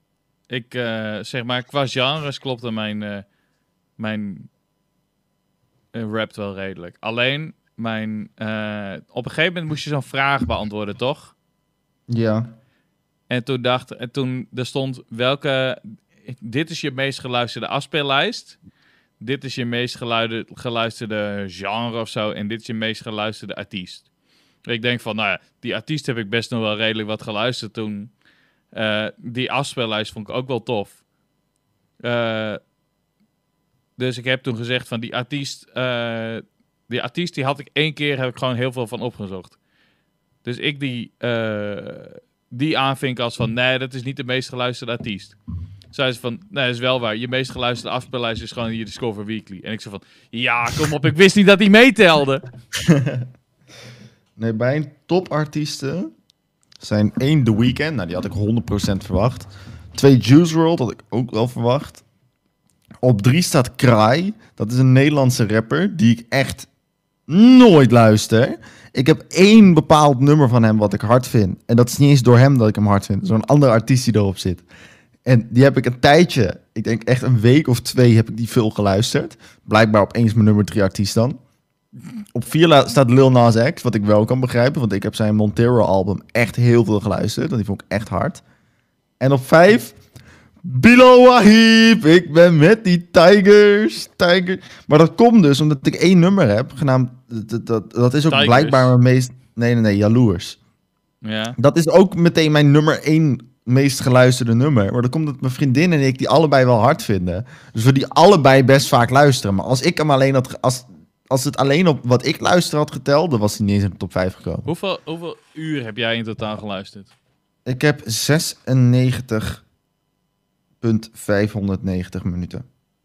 ik eh, zeg maar, qua genres klopte mijn, eh mijn eh, rap wel redelijk. Alleen, mijn, eh, op een gegeven moment moest je zo'n vraag beantwoorden, toch? Ja. En toen dacht, en toen er stond welke, dit is je meest geluisterde afspeellijst. Dit is je meest geluide, geluisterde genre of zo. En dit is je meest geluisterde artiest. Ik denk van, nou ja, die artiest heb ik best nog wel redelijk wat geluisterd toen. Eh, die afspeellijst vond ik ook wel tof. Eh, dus ik heb toen gezegd van die artiest, eh, die artiest die had ik één keer, heb ik gewoon heel veel van opgezocht. Dus ik die, eh, die aanvinken als van nee, dat is niet de meest geluisterde artiest. Zei ze van, nee, dat is wel waar. Je meest geluisterde afspeellijst is gewoon hier Discover Weekly. En ik zei van, ja, kom op, ik wist niet dat die meetelde. Nee, bij een topartiesten zijn één The Weeknd. Nou, die had ik 100% verwacht. Twee Juice WRLD had ik ook wel verwacht. Op drie staat Kraai. Dat is een Nederlandse rapper die ik echt nooit luister. Ik heb één bepaald nummer van hem wat ik hard vind. En dat is niet eens door hem dat ik hem hard vind. Zo'n andere artiest die erop zit. En die heb ik een tijdje, ik denk echt een week of twee, heb ik die veel geluisterd. Blijkbaar opeens mijn nummer drie artiest dan. Op vier la- staat Lil Nas X, wat ik wel kan begrijpen, want ik heb zijn Montero-album echt heel veel geluisterd. Want die vond ik echt hard. En op vijf, Bilo Wahib, ik ben met die Tigers, Tiger. Maar dat komt dus omdat ik één nummer heb, genaamd, dat, dat, dat is ook Tigers. blijkbaar mijn meest, nee nee nee, Jaloers. Ja, Dat is ook meteen mijn nummer één meest geluisterde nummer. Maar dat komt dat mijn vriendin en ik die allebei wel hard vinden. Dus we die allebei best vaak luisteren. Maar als ik hem alleen had... ge- Als, als het alleen op wat ik luister had geteld... dan was hij niet eens in de top 5 gekomen. hoeveel, hoeveel uur heb jij in totaal geluisterd? Ik heb 96.590 minuten. 96.590